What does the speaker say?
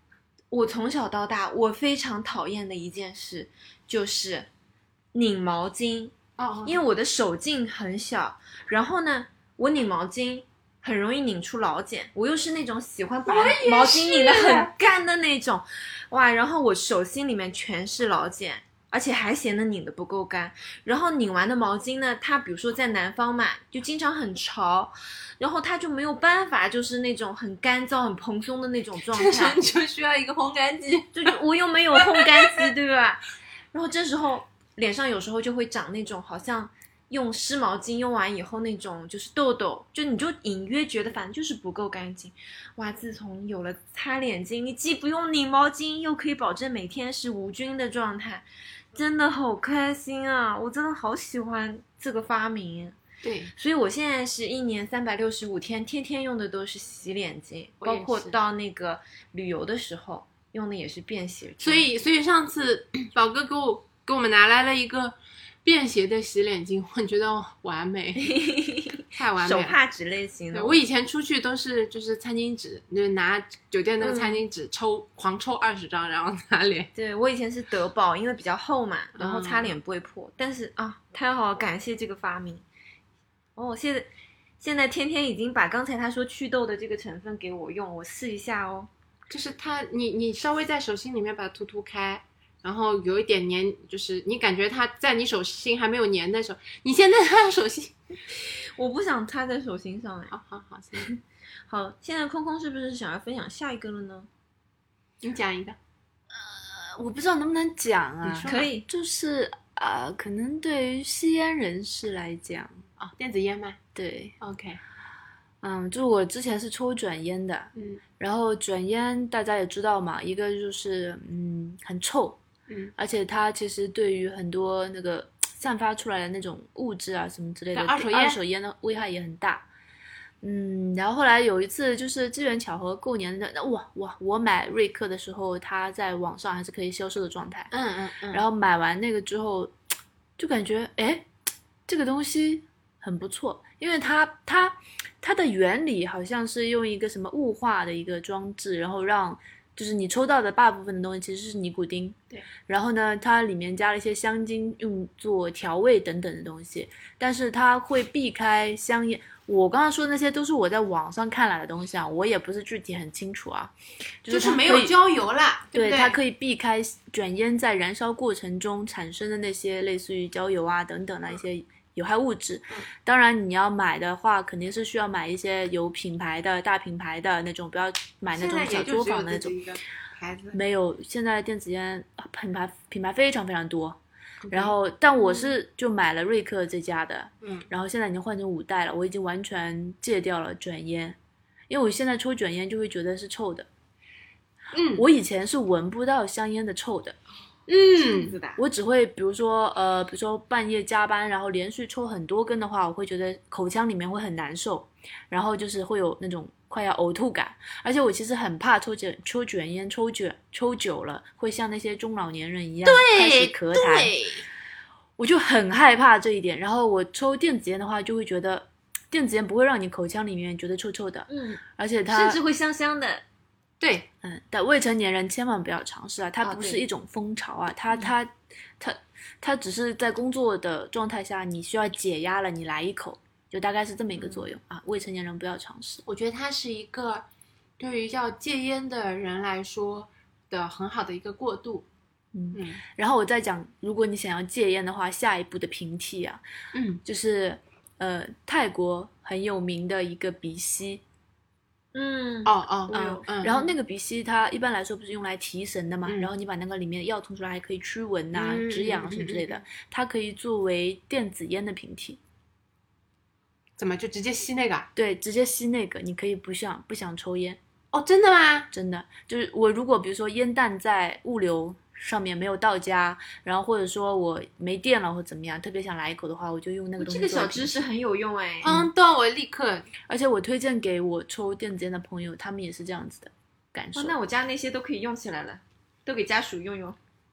我从小到大，我非常讨厌的一件事就是拧毛巾，哦，因为我的手劲很小，然后呢，我拧毛巾很容易拧出老茧，我又是那种喜欢把毛巾拧得很干的那种，哇，然后我手心里面全是老茧。而且还显得拧得不够干，然后拧完的毛巾呢，它比如说在南方嘛，就经常很潮，然后它就没有办法，就是那种很干燥、很蓬松的那种状这态。个时候你就需要一个烘干机。就是我又没有烘干机，对吧？然后这时候脸上有时候就会长那种好像用湿毛巾用完以后那种就是痘痘，就你就隐约觉得反正就是不够干净。哇，自从有了擦脸巾，你既不用拧毛巾，又可以保证每天是无菌的状态，真的好开心啊！我真的好喜欢这个发明。 对，所以我现在是一年三百六十五天，天天用的都是洗脸巾，我也包是括到那个旅游的时候用的也是便携装。所以所以上次 宝哥给我给我们拿来了一个便携的洗脸巾，我觉得哦完美，太完美 手了。帕纸类型对的，我以前出去都是就是餐巾纸，就是拿酒店那个餐嗯巾纸抽、狂抽二十张，然后拿脸。对我以前是德宝，因为比较厚嘛，然嗯后擦脸不会破。但是啊，太好了，感谢这个发明。哦，现在现在天天已经把刚才他说祛痘的这个成分给我用，我试一下哦。就是它，你你稍微在手心里面把它涂涂开，然后有一点粘，就是你感觉它在你手心还没有粘的时候，你现在它手心， 我不想擦在手心上哎。好好好，行好，现在空空是不是想要分享下一个了呢？你讲一个，我不知道能不能讲你啊，说吧可以就是呃，可能对于吸烟人士来讲，哦，电子烟吗对， ？OK，嗯，就是我之前是抽转烟的，嗯然后卷烟大家也知道嘛，一个就是嗯很臭，嗯，而且它其实对于很多那个散发出来的那种物质啊什么之类的，对二手对烟二手烟的危害也很大。嗯，然后后来有一次就是机缘巧合过年的，那哇哇，我买瑞克的时候，它在网上还是可以销售的状态。嗯嗯嗯，然后买完那个之后，就感觉哎，这个东西很不错，因为它它它的原理好像是用一个什么雾化的一个装置，然后让就是你抽到的大部分的东西其实是尼古丁，对，然后呢，它里面加了一些香精用作调味等等的东西，但是它会避开香烟。我刚刚说的那些都是我在网上看来的东西啊，我也不是具体很清楚啊，就是它没可有以焦油啦，对，不它可以避开卷烟在燃烧过程中产生的那些类似于焦油啊等等的一些有害物质。嗯当然，你要买的话，肯定是需要买一些有品牌的、大品牌的那种，不要买那现种在小也就作只有坊的这那种。一个牌子，没有，现在电子烟品牌品牌非常非常多。然后，但我是就买了瑞克这家的，嗯，然后现在已经换成五代了，我已经完全戒掉了卷烟，因为我现在抽卷烟就会觉得是臭的。嗯我以前是闻不到香烟的臭的，嗯，是的，我只会比如说呃，比如说半夜加班，然后连续抽很多根的话，我会觉得口腔里面会很难受，然后就是会有那种快要呕吐感。而且我其实很怕抽卷抽卷烟，抽卷抽久了会像那些中老年人一样开始咳痰，对，我就很害怕这一点。然后我抽电子烟的话，就会觉得电子烟不会让你口腔里面觉得臭臭的，嗯，而且它甚至会香香的。对，嗯，但未成年人千万不要尝试啊，它啊不是对一种风潮啊，它嗯它它它只是在工作的状态下，你需要解压了，你来一口，就大概是这么一个嗯作用啊。未成年人不要尝试，我觉得它是一个对于要戒烟的人来说的很好的一个过渡。嗯。嗯然后我再讲，如果你想要戒烟的话，下一步的平替啊，嗯，就是呃，泰国很有名的一个鼻息，嗯，哦哦我嗯有嗯，然后那个鼻息它一般来说不是用来提神的嘛，嗯然后你把那个里面的药吐出来，还可以驱蚊呐、嗯止痒嗯啊什么之类的嗯，它可以作为电子烟的平替。怎么就直接吸那个？啊对，直接吸那个，你可以不想不想抽烟，哦，真的吗？真的就是我如果比如说烟弹在物流上面没有到家，然后或者说我没电了或怎么样，特别想来一口的话，我就用那个东西。这个小知，识很有用哎。嗯，对，我立刻而且我推荐给我抽电子烟的朋友，他们也是这样子的感受。哦，那我家那些都可以用起来了，都给家属用用。